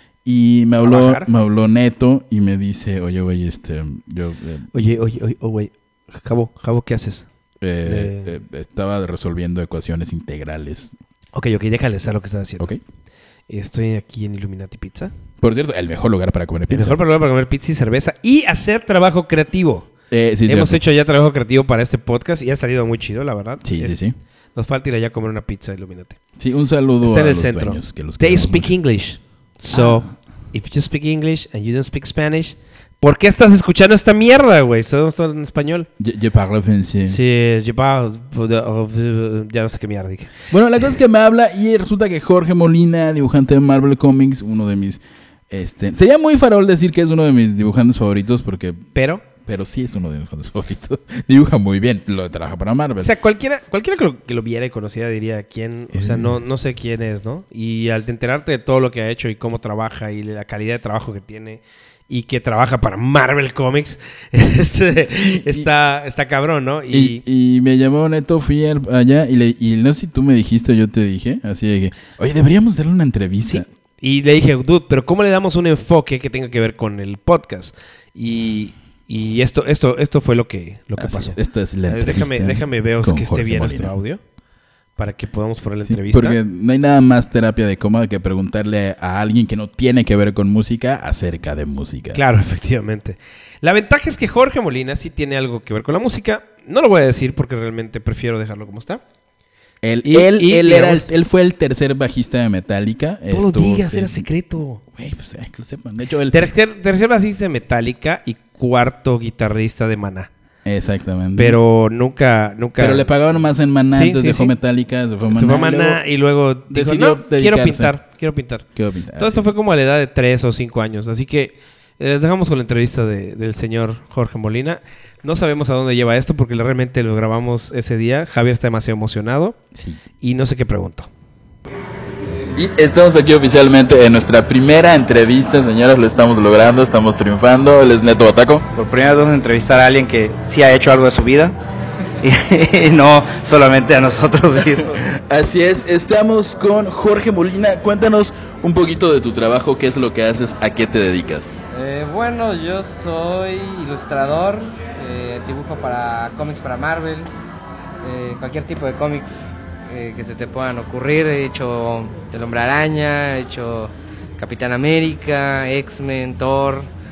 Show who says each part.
Speaker 1: Y me habló,
Speaker 2: ¿Trabajar?
Speaker 1: me habló Neto y me dice, oye, güey, este, yo eh,
Speaker 2: Oye, oye, oye, oh, güey. Javo, Javo, ¿qué haces?
Speaker 1: eh,
Speaker 2: Eh.
Speaker 1: eh, estaba resolviendo ecuaciones integrales.
Speaker 2: Ok, ok, déjales a lo que estás haciendo.
Speaker 1: ¿Ok?
Speaker 2: Estoy aquí en Illuminati Pizza.
Speaker 1: Por cierto, el mejor lugar para comer
Speaker 2: El
Speaker 1: pizza.
Speaker 2: mejor programa para comer pizza y cerveza y hacer trabajo creativo.
Speaker 1: Eh, sí,
Speaker 2: Hemos
Speaker 1: cierto.
Speaker 2: hecho ya trabajo creativo para este podcast y ha salido muy chido, la verdad.
Speaker 1: Sí, sí,
Speaker 2: Es-
Speaker 1: sí.
Speaker 2: Nos falta ir allá a comer una pizza, Illuminati.
Speaker 1: Sí, un saludo
Speaker 2: Está
Speaker 1: a
Speaker 2: en el
Speaker 1: los
Speaker 2: centro.
Speaker 1: dueños, que los
Speaker 2: They
Speaker 1: queremos
Speaker 2: speak
Speaker 1: mucho.
Speaker 2: English. So, if you speak English and you don't speak Spanish, ¿por qué estás escuchando esta mierda, güey? Estamos todos en español.
Speaker 1: Je- je parle français.
Speaker 2: Sí, yo pa- pues, oh, ya no sé qué mierda dije.
Speaker 1: Bueno, la cosa es que me habla y resulta que Jorge Molina, dibujante de Marvel Comics, uno de mis... Este, sería muy farol decir que es uno de mis dibujantes favoritos porque
Speaker 2: Pero
Speaker 1: Pero sí es uno de mis juegos favoritos. Dibuja muy bien, lo trabaja para Marvel.
Speaker 2: O sea, cualquiera, cualquiera que, lo, que lo viera y conociera diría quién, o sea,
Speaker 1: Eh.
Speaker 2: no, no sé quién es, ¿no? Y al enterarte de todo lo que ha hecho y cómo trabaja y la calidad de trabajo que tiene y que trabaja para Marvel Comics, este, está, está cabrón, ¿no?
Speaker 1: y,
Speaker 2: Y,
Speaker 1: y me llamó Neto, fui al- allá y, le, y no sé si tú me dijiste o yo te dije, así de que, oye, deberíamos darle una entrevista.
Speaker 2: y le dije, dude, pero ¿cómo le damos un enfoque que tenga que ver con el podcast? Y, y esto, esto, esto fue lo que, lo que
Speaker 1: Así
Speaker 2: pasó.
Speaker 1: es, Esta es la
Speaker 2: A ver,
Speaker 1: entrevista.
Speaker 2: déjame, déjame ver
Speaker 1: con
Speaker 2: que esté
Speaker 1: Jorge
Speaker 2: bien
Speaker 1: Molina.
Speaker 2: nuestro audio para que podamos poner la
Speaker 1: Sí,
Speaker 2: entrevista.
Speaker 1: porque no hay nada más terapia de coma que preguntarle a alguien que no tiene que ver con música acerca de música.
Speaker 2: Claro, efectivamente. La ventaja es que Jorge Molina sí tiene algo que ver con la música. No lo voy a decir porque realmente prefiero dejarlo como está.
Speaker 1: Él,
Speaker 2: Y-
Speaker 1: él,
Speaker 2: y
Speaker 1: él, era el-
Speaker 2: digamos-
Speaker 1: él fue el tercer bajista de Metallica.
Speaker 2: No lo
Speaker 1: Estuvo
Speaker 2: digas,
Speaker 1: seis-
Speaker 2: era secreto.
Speaker 1: Güey, pues, eh, que lo sepan. De hecho, el...
Speaker 2: Tercer, tercer bajista de Metallica y cuarto guitarrista de Maná.
Speaker 1: Exactamente.
Speaker 2: Pero nunca, nunca.
Speaker 1: Mm. Pero le pagaban más en Maná,
Speaker 2: Sí,
Speaker 1: entonces
Speaker 2: sí,
Speaker 1: dejó
Speaker 2: sí.
Speaker 1: Metallica, se fue a
Speaker 2: Se
Speaker 1: Maná.
Speaker 2: fue a
Speaker 1: y
Speaker 2: Maná
Speaker 1: luego
Speaker 2: y luego dijo,
Speaker 1: decidió
Speaker 2: no, quiero
Speaker 1: dedicarse".
Speaker 2: pintar, quiero pintar.
Speaker 1: quedó pintado.
Speaker 2: Todo
Speaker 1: Así
Speaker 2: esto fue como a la edad de 3 o 5 años. Así que eh, les dejamos con la entrevista de- del señor Jorge Molina. No sabemos a dónde lleva esto porque realmente lo grabamos ese día. Javier está demasiado emocionado
Speaker 1: es. Sí.
Speaker 2: y no sé qué pregunto.
Speaker 1: Y estamos aquí oficialmente en nuestra primera entrevista, señores, lo estamos logrando, estamos triunfando. Él es Neto Bataco.
Speaker 3: Por primera vez vamos a entrevistar a alguien que sí ha hecho algo de su vida y, no solamente a nosotros mismos.
Speaker 1: Así es, estamos con Jorge Molina. Cuéntanos un poquito de tu trabajo, qué es lo que haces, a qué te dedicas.
Speaker 4: Eh, bueno, yo soy ilustrador, eh, dibujo para cómics para Marvel, eh, cualquier tipo de cómics eh, que se te puedan ocurrir. He hecho El Hombre Araña, he hecho Capitán América, X-Men, Thor.